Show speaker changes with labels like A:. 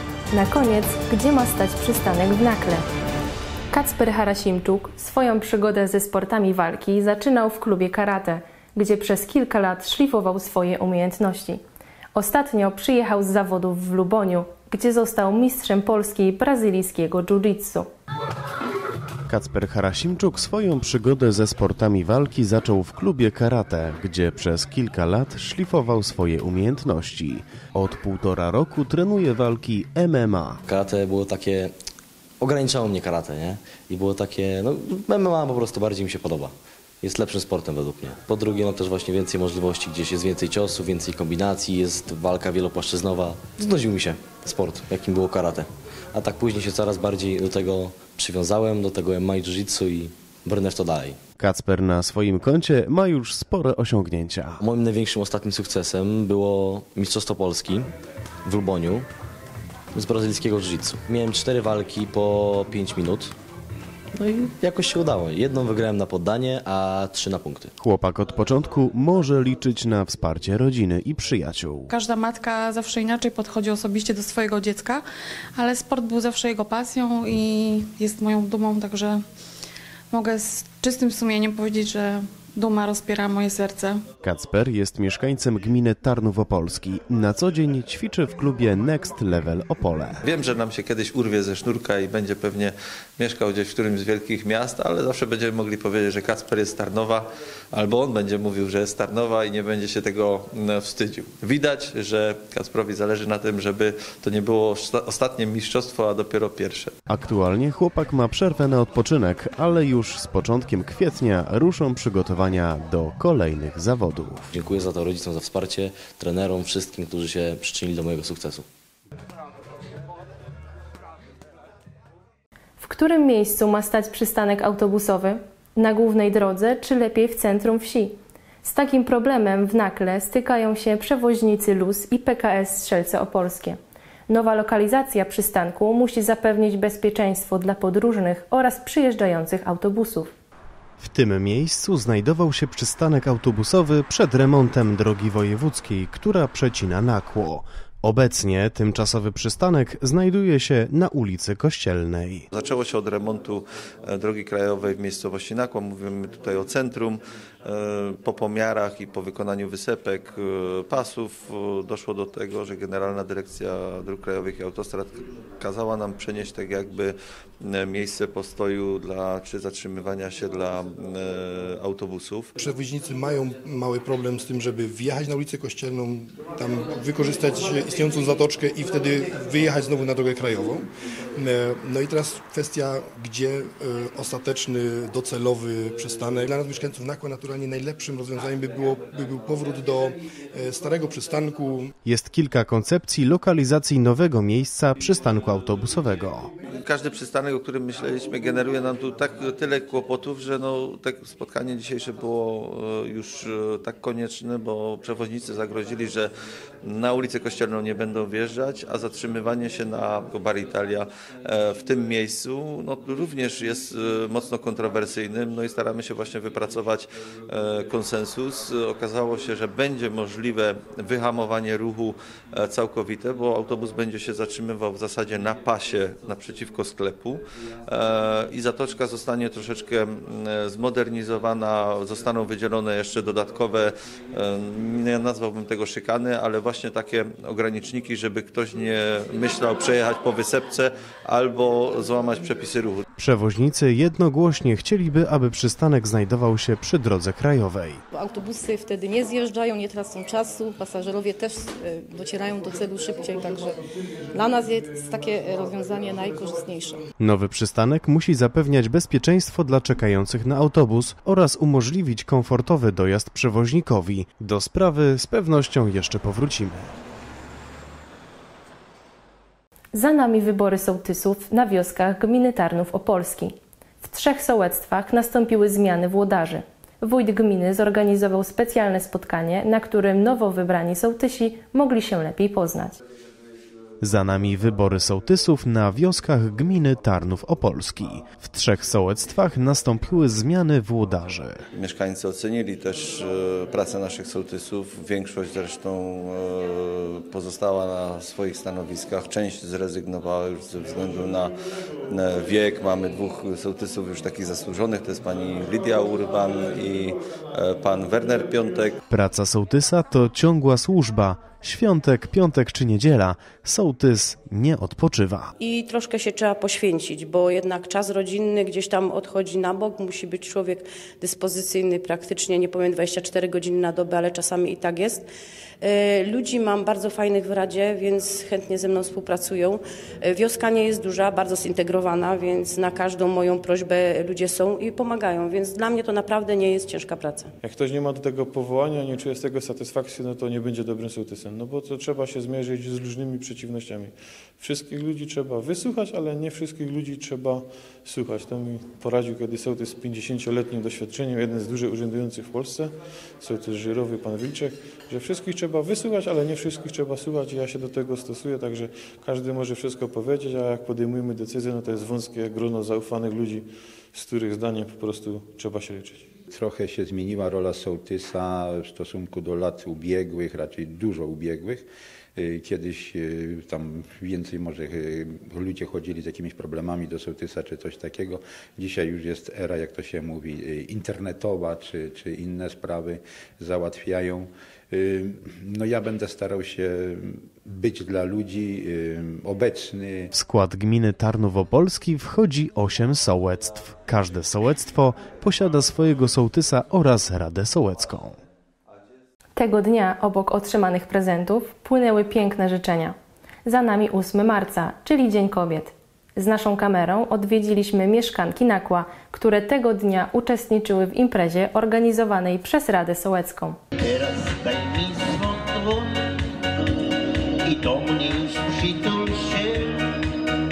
A: Na koniec, gdzie ma stać przystanek w Nakle? Kacper Harasimczuk swoją przygodę ze sportami walki zaczynał w klubie karate, gdzie przez kilka lat szlifował swoje umiejętności. Ostatnio przyjechał z zawodów w Luboniu, gdzie został mistrzem Polski i brazylijskiego jiu-jitsu.
B: Kacper Harasimczuk swoją przygodę ze sportami walki zaczął w klubie karate, gdzie przez kilka lat szlifował swoje umiejętności. Od półtora roku trenuje walki MMA.
C: Karate było takie, ograniczało mnie karate, nie? I było takie, no MMA po prostu bardziej mi się podoba. Jest lepszym sportem według mnie. Po drugie, no też właśnie więcej możliwości, gdzieś jest więcej ciosów, więcej kombinacji, jest walka wielopłaszczyznowa. Znudził mi się sport, jakim było karate. A tak później się coraz bardziej do tego przywiązałem, do tego MMA i jiu-jitsu i brnę w to dalej.
B: Kacper na swoim koncie ma już spore osiągnięcia.
C: Moim największym ostatnim sukcesem było Mistrzostwo Polski w Luboniu z brazylijskiego jiu-jitsu. Miałem cztery walki po 5 minut. No i jakoś się udało. Jedną wygrałem na poddanie, a trzy na punkty.
B: Chłopak od początku może liczyć na wsparcie rodziny i przyjaciół.
D: Każda matka zawsze inaczej podchodzi osobiście do swojego dziecka, ale sport był zawsze jego pasją i jest moją dumą, także mogę z czystym sumieniem powiedzieć, że duma rozpiera moje serce.
B: Kacper jest mieszkańcem gminy Tarnów Opolski. Na co dzień ćwiczy w klubie Next Level Opole.
E: Wiem, że nam się kiedyś urwie ze sznurka i będzie pewnie mieszkał gdzieś w którymś z wielkich miast, ale zawsze będziemy mogli powiedzieć, że Kacper jest Tarnowa, albo on będzie mówił, że jest Tarnowa i nie będzie się tego mm, wstydził. Widać, że Kacprowi zależy na tym, żeby to nie było osta- ostatnie mistrzostwo, a dopiero pierwsze.
B: Aktualnie chłopak ma przerwę na odpoczynek, ale już z początkiem kwietnia ruszą przygotowania do kolejnych zawodów.
C: Dziękuję za to rodzicom, za wsparcie, trenerom, wszystkim, którzy się przyczynili do mojego sukcesu.
A: W którym miejscu ma stać przystanek autobusowy? Na głównej drodze, czy lepiej w centrum wsi? Z takim problemem w Nakle stykają się przewoźnicy LUS i PKS Strzelce Opolskie. Nowa lokalizacja przystanku musi zapewnić bezpieczeństwo dla podróżnych oraz przyjeżdżających autobusów.
B: W tym miejscu znajdował się przystanek autobusowy przed remontem drogi wojewódzkiej, która przecina Nakło. Obecnie tymczasowy przystanek znajduje się na ulicy Kościelnej.
E: Zaczęło się od remontu e, drogi krajowej w miejscowości Nakła. Mówimy tutaj o centrum. E, Po pomiarach i po wykonaniu wysepek e, pasów e, doszło do tego, że Generalna Dyrekcja Dróg Krajowych i Autostrad kazała nam przenieść tak jakby miejsce postoju dla, czy zatrzymywania się dla autobusów.
F: Przewoźnicy mają mały problem z tym, żeby wjechać na ulicę Kościelną, tam wykorzystać istniejącą zatoczkę i wtedy wyjechać znowu na drogę krajową. No i teraz kwestia, gdzie ostateczny, docelowy przystanek. Dla nas mieszkańców Nakła naturalnie najlepszym rozwiązaniem by, było, by był powrót do e, starego przystanku,
B: Jest kilka koncepcji lokalizacji nowego miejsca przystanku autobusowego.
E: Każdy przystanek, o którym myśleliśmy, generuje nam tu tak tyle kłopotów, że no, tak spotkanie dzisiejsze było e, już e, tak konieczne, bo przewoźnicy zagrozili, że na ulicę Kościelną nie będą wjeżdżać, a zatrzymywanie się na Bar Italia w tym miejscu no, również jest mocno kontrowersyjnym. No i staramy się właśnie wypracować konsensus. Okazało się, że będzie możliwe wyhamowanie ruchu e, całkowite, bo autobus będzie się zatrzymywał w zasadzie na pasie naprzeciwko sklepu e, i zatoczka zostanie troszeczkę zmodernizowana, zostaną wydzielone jeszcze dodatkowe, e, nie nazwałbym tego szykany, ale właśnie takie ograniczniki, żeby ktoś nie myślał przejechać po wysepce albo złamać przepisy ruchu.
B: Przewoźnicy jednogłośnie chcieliby, aby przystanek znajdował się przy drodze krajowej.
G: Autobusy wtedy nie zjeżdżają, nie tracą czasu, pasażerowie też e, docierają do celu szybciej, także dla nas jest takie rozwiązanie najkorzystniejsze.
B: Nowy przystanek musi zapewniać bezpieczeństwo dla czekających na autobus oraz umożliwić komfortowy dojazd przewoźnikowi. Do sprawy z pewnością jeszcze powrócimy.
A: Za nami wybory sołtysów na wioskach gminy Tarnów Opolski. W trzech sołectwach nastąpiły zmiany włodarzy. Wójt gminy zorganizował specjalne spotkanie, na którym nowo wybrani sołtysi mogli się lepiej poznać.
B: Za nami wybory sołtysów na wioskach gminy Tarnów Opolski. W trzech sołectwach nastąpiły zmiany włodarzy.
E: Mieszkańcy ocenili też e, pracę naszych sołtysów. Większość zresztą e, pozostała na swoich stanowiskach. Część zrezygnowała już ze względu na wiek. Mamy dwóch sołtysów już takich zasłużonych. To jest pani Lidia Urban i e, pan Werner Piątek.
B: Praca sołtysa to ciągła służba. Świątek, piątek czy niedziela sołtys nie odpoczywa.
H: I troszkę się trzeba poświęcić, bo jednak czas rodzinny gdzieś tam odchodzi na bok. Musi być człowiek dyspozycyjny praktycznie, nie powiem 24 godziny na dobę, ale czasami i tak jest. E, Ludzi mam bardzo fajnych w Radzie, więc chętnie ze mną współpracują. E, Wioska nie jest duża, bardzo zintegrowana, więc na każdą moją prośbę ludzie są i pomagają, więc dla mnie to naprawdę nie jest ciężka praca.
I: Jak ktoś nie ma do tego powołania, nie czuje z tego satysfakcji, no to nie będzie dobrym sołtysem, no bo to trzeba się zmierzyć z różnymi przeciwnościami. Wszystkich ludzi trzeba wysłuchać, ale nie wszystkich ludzi trzeba słuchać. To mi poradził kiedyś sołtys z 50-letnim doświadczeniem, jeden z dużych urzędujących w Polsce, sołtys żyrowy, pan Wilczek, że wszystkich trzeba wysłuchać, ale nie wszystkich trzeba słuchać i ja się do tego stosuję, także każdy może wszystko powiedzieć, a jak podejmujemy decyzję, no to jest wąskie grono zaufanych ludzi, z których zdaniem po prostu trzeba się liczyć.
J: Trochę się zmieniła rola sołtysa w stosunku do lat ubiegłych, raczej dużo ubiegłych. Y, Kiedyś y, tam więcej może y, ludzie chodzili z jakimiś problemami do sołtysa czy coś takiego. Dzisiaj już jest era, jak to się mówi, internetowa czy, czy inne sprawy załatwiają. No ja będę starał się być dla ludzi obecny,
B: W skład gminy Tarnów Opolski wchodzi 8 sołectw. Każde sołectwo posiada swojego sołtysa oraz radę sołecką.
A: Tego dnia obok otrzymanych prezentów płynęły piękne życzenia. Za nami 8 marca, czyli Dzień Kobiet. Z naszą kamerą odwiedziliśmy mieszkanki Nakła, które tego dnia uczestniczyły w imprezie organizowanej przez Radę Sołecką.
K: Teraz daj mi